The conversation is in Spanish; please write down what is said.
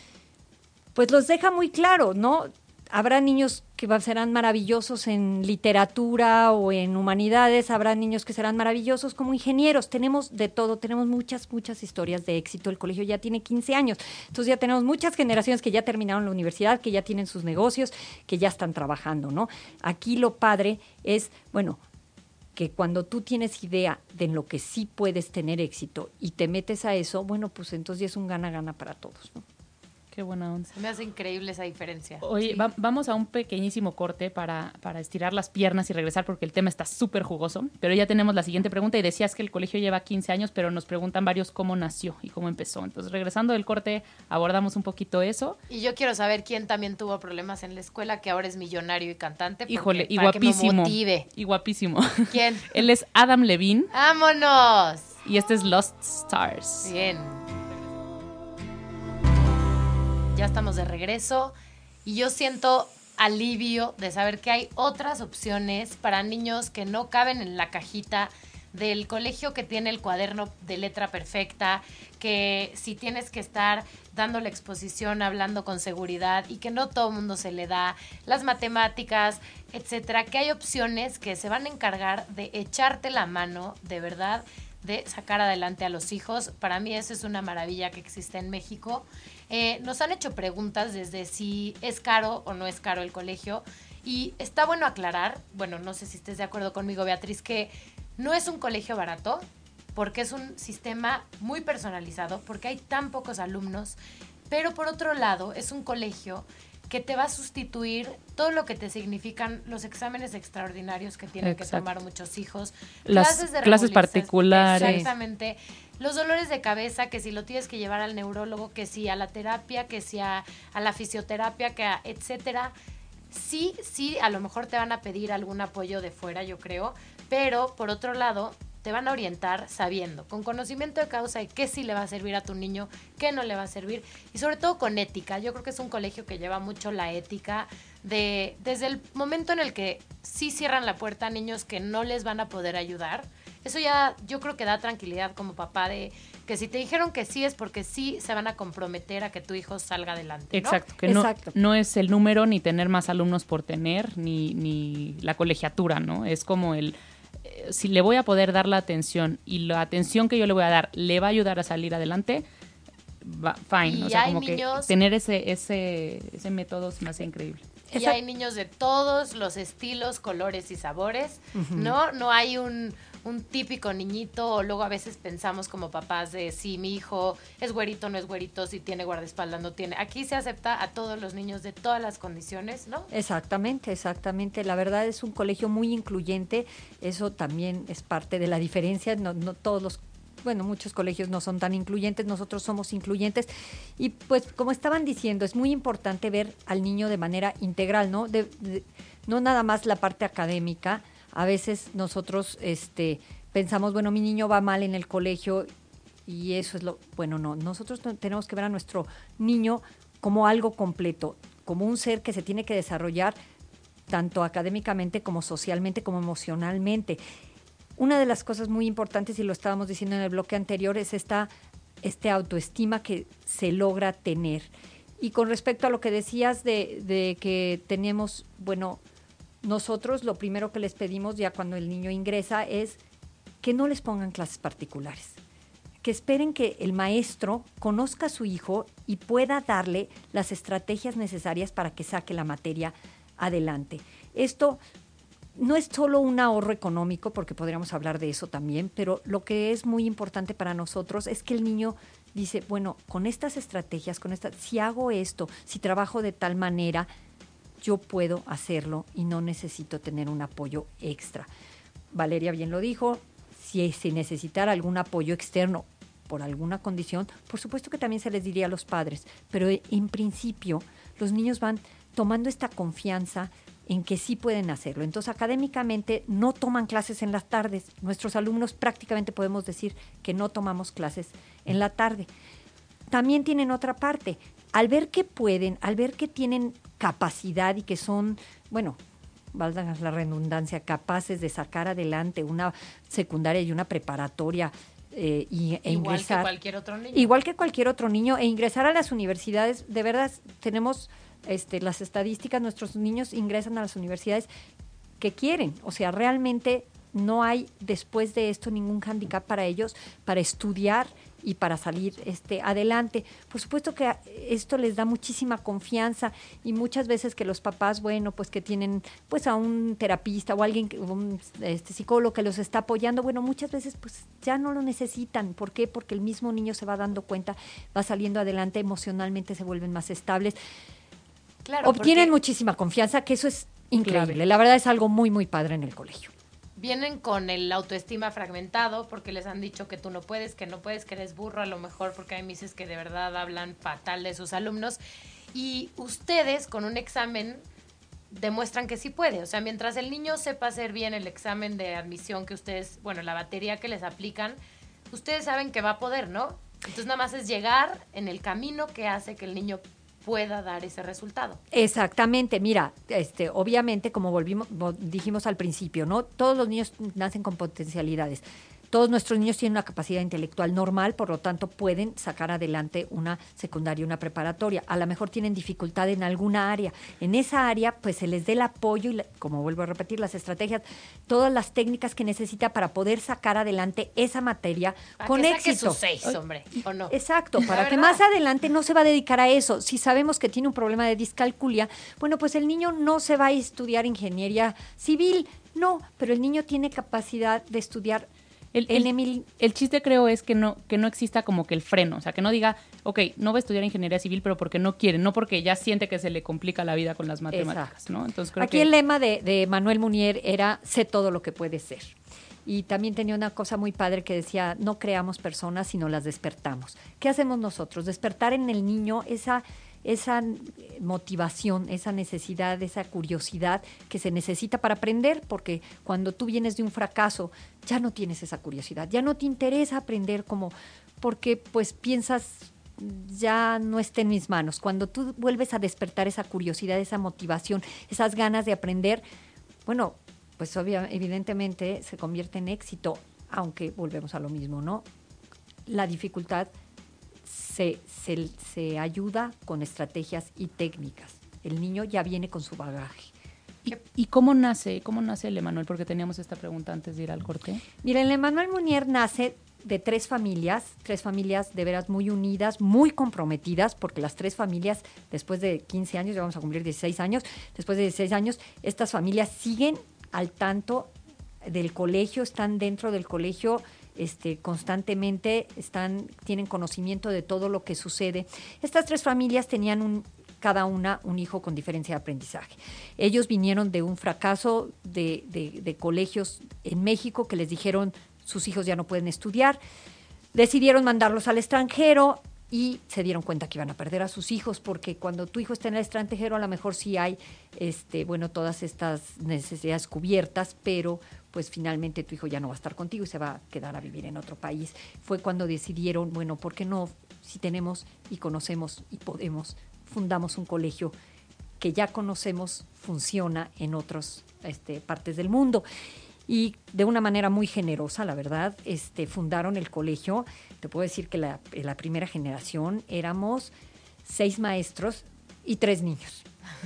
pues los deja muy claro, ¿no? Habrá niños que serán maravillosos en literatura o en humanidades, habrá niños que serán maravillosos como ingenieros. Tenemos de todo, tenemos muchas, muchas historias de éxito. El colegio ya tiene 15 años, entonces ya tenemos muchas generaciones que ya terminaron la universidad, que ya tienen sus negocios, que ya están trabajando, ¿no? Aquí lo padre es, bueno, que cuando tú tienes idea de en lo que sí puedes tener éxito y te metes a eso, bueno, pues entonces es un gana-gana para todos. Qué buena onda. Se me hace increíble esa diferencia. Oye, Sí. va- vamos a un pequeñísimo corte para, para estirar las piernas y regresar porque el tema está súper jugoso. Pero ya tenemos la siguiente pregunta y decías que el colegio lleva 15 años, pero nos preguntan varios cómo nació y cómo empezó. Entonces, regresando del corte, abordamos un poquito eso. Y yo quiero saber quién también tuvo problemas en la escuela, que ahora es millonario y cantante. porque- Híjole, y para que me guapísimo. motive. Y guapísimo. ¿Quién? Él es Adam Levine ¡Vámonos! y este es Lost Stars. Bien. Ya estamos de regreso y yo siento alivio de saber que hay otras opciones para niños que no caben en la cajita del colegio que tiene el cuaderno de letra perfecta, que si tienes que estar dando la exposición, hablando con seguridad y que no todo el mundo se le da, las matemáticas, etcétera, que hay opciones que se van a encargar de echarte la mano, de verdad, de sacar adelante a los hijos. Para mí eso es una maravilla que existe en México. Eh, nos han hecho preguntas desde si es caro o no es caro el colegio. Y está bueno aclarar, bueno, no sé si estés de acuerdo conmigo, Beatriz, que no es un colegio barato, porque es un sistema muy personalizado, porque hay tan pocos alumnos, pero por otro lado es un colegio que te va a sustituir todo lo que te significan los exámenes extraordinarios que tienen Exacto. que tomar muchos hijos, Las clases de clases particulares. Exactamente. Los dolores de cabeza, que si lo tienes que llevar al neurólogo, que si a la terapia, que si a, la fisioterapia, que a, etcétera. Sí, sí, a lo mejor te van a pedir algún apoyo de fuera, yo creo, pero por otro lado, te van a orientar sabiendo, con conocimiento de causa de qué sí le va a servir a tu niño, qué no le va a servir, y sobre todo con ética. Yo creo que es un colegio que lleva mucho la ética de desde el momento en el que sí cierran la puerta a niños que no les van a poder ayudar. Eso ya yo creo que da tranquilidad como papá de que si te dijeron que sí es porque sí se van a comprometer a que tu hijo salga adelante. ¿no? Exacto, que no, Exacto. no es el número ni tener más alumnos por tener, ni, ni la colegiatura, ¿no? Es como el, eh, si le voy a poder dar la atención y la atención que yo le voy a dar le va a ayudar a salir adelante, va, fine. Y o sea, hay como niños- que tener ese, ese, ese método se me hace increíble. Y Esa- hay niños de todos los estilos, colores y sabores, ¿no? No hay un, un típico niñito, o luego a veces pensamos como papás de si mi hijo es güerito, no es güerito, si tiene guardaespaldas, no tiene. Aquí se acepta a todos los niños de todas las condiciones, ¿no? Exactamente, exactamente. La verdad es un colegio muy incluyente. Eso también es parte de la diferencia. No, no todos los, bueno, muchos colegios no son tan incluyentes. Nosotros somos incluyentes. Y pues, como estaban diciendo, es muy importante ver al niño de manera integral, ¿no? De- no nada más la parte académica. A veces nosotros, este, pensamos, bueno, mi niño va mal en el colegio y eso es lo bueno no nosotros no- tenemos que ver a nuestro niño como algo completo como un ser que se tiene que desarrollar tanto académicamente como socialmente como emocionalmente. Una de las cosas muy importantes y lo estábamos diciendo en el bloque anterior es esta este autoestima que se logra tener. Y con respecto a lo que decías de, de que tenemos bueno nosotros lo primero que les pedimos ya cuando el niño ingresa es que no les pongan clases particulares, que esperen que el maestro conozca a su hijo y pueda darle las estrategias necesarias para que saque la materia adelante. Esto no es solo un ahorro económico, porque podríamos hablar de eso también, pero lo que es muy importante para nosotros es que el niño dice, bueno, con estas estrategias, con esta, si hago esto, si trabajo de tal manera, yo puedo hacerlo y no necesito tener un apoyo extra. Valeria bien lo dijo, si se necesitara algún apoyo externo por alguna condición, por supuesto que también se les diría a los padres, pero en principio los niños van tomando esta confianza en que sí pueden hacerlo. Entonces, académicamente no toman clases en las tardes. Nuestros alumnos prácticamente podemos decir que no tomamos clases en la tarde. También tienen otra parte. Al ver que pueden, al ver que tienen capacidad y que son, bueno, valga la redundancia, capaces de sacar adelante una secundaria y una preparatoria eh, y, e Igual ingresar. que cualquier otro niño. Igual que cualquier otro niño, e ingresar a las universidades, de verdad, tenemos este, las estadísticas, nuestros niños ingresan a las universidades que quieren, o sea, realmente no hay después de esto ningún hándicap para ellos para estudiar y para salir este, adelante. Por supuesto que esto les da muchísima confianza y muchas veces que los papás, bueno, pues que tienen pues a un terapista o alguien, un este, psicólogo que los está apoyando, bueno, muchas veces pues ya no lo necesitan. ¿Por qué? Porque el mismo niño se va dando cuenta, va saliendo adelante, emocionalmente se vuelven más estables. Claro, Obtienen muchísima confianza, que eso es increíble. La verdad es algo muy, muy padre en el colegio vienen con el autoestima fragmentado porque les han dicho que tú no puedes, que no puedes, que eres burro a lo mejor porque hay mises que de verdad hablan fatal de sus alumnos y ustedes con un examen demuestran que sí puede. O sea, mientras el niño sepa hacer bien el examen de admisión que ustedes, bueno, la batería que les aplican, ustedes saben que va a poder, ¿no? Entonces nada más es llegar en el camino que hace que el niño pueda dar ese resultado. Exactamente, mira, este, obviamente, como volvimos, dijimos al principio, ¿no? Todos los niños nacen con potencialidades. Todos nuestros niños tienen una capacidad intelectual normal, por lo tanto pueden sacar adelante una secundaria, una preparatoria. A lo mejor tienen dificultad en alguna área. En esa área, pues se les dé el apoyo y, como vuelvo a repetir, las estrategias, todas las técnicas que necesita para poder sacar adelante esa materia con que éxito. Sus seis, hombre, ¿o no? Exacto, para que más adelante no se va a dedicar a eso. Si sabemos que tiene un problema de discalculia, bueno, pues el niño no se va a estudiar ingeniería civil, no, pero el niño tiene capacidad de estudiar el, el, chiste creo es que no, que no exista como que el freno, o sea, que no diga, ok, no va a estudiar ingeniería civil, pero porque no quiere, no porque ya siente que se le complica la vida con las matemáticas, ¿no? Entonces creo Aquí el lema de, de Manuel Munier era, sé todo lo que puede ser y también tenía una cosa muy padre que decía, no creamos personas, sino las despertamos. ¿Qué hacemos nosotros? Despertar en el niño esa esa motivación, esa necesidad, esa curiosidad que se necesita para aprender, porque cuando tú vienes de un fracaso, ya no tienes esa curiosidad, ya no te interesa aprender como, porque pues piensas ya no está en mis manos. Cuando tú vuelves a despertar esa curiosidad, esa motivación, esas ganas de aprender, bueno, pues obviamente, evidentemente se convierte en éxito, aunque volvemos a lo mismo, ¿no? La dificultad se, se, ayuda con estrategias y técnicas. El niño ya viene con su bagaje. ¿Y, cómo nace? ¿Cómo nace el Emanuel? Porque teníamos esta pregunta antes de ir al corte. Mira, el Emanuel Munier nace de tres familias, tres familias de veras muy unidas, muy comprometidas, porque las tres familias, después de 15 años, ya vamos a cumplir 16 años, después de 16 años, estas familias siguen al tanto del colegio, están dentro del colegio este, constantemente están, tienen conocimiento de todo lo que sucede. Estas tres familias tenían un, cada una un hijo con diferencia de aprendizaje. Ellos vinieron de un fracaso de, de, colegios en México que les dijeron sus hijos ya no pueden estudiar. Decidieron mandarlos al extranjero y se dieron cuenta que iban a perder a sus hijos porque cuando tu hijo está en el extranjero a lo mejor sí hay este bueno todas estas necesidades cubiertas pero pues finalmente tu hijo ya no va a estar contigo y se va a quedar a vivir en otro país. Fue cuando decidieron, bueno, ¿por qué no? Si tenemos y conocemos y podemos, fundamos un colegio que ya conocemos, funciona en otras este, partes del mundo. Y de una manera muy generosa, la verdad, este, fundaron el colegio. Te puedo decir que la, la primera generación éramos seis maestros y tres niños.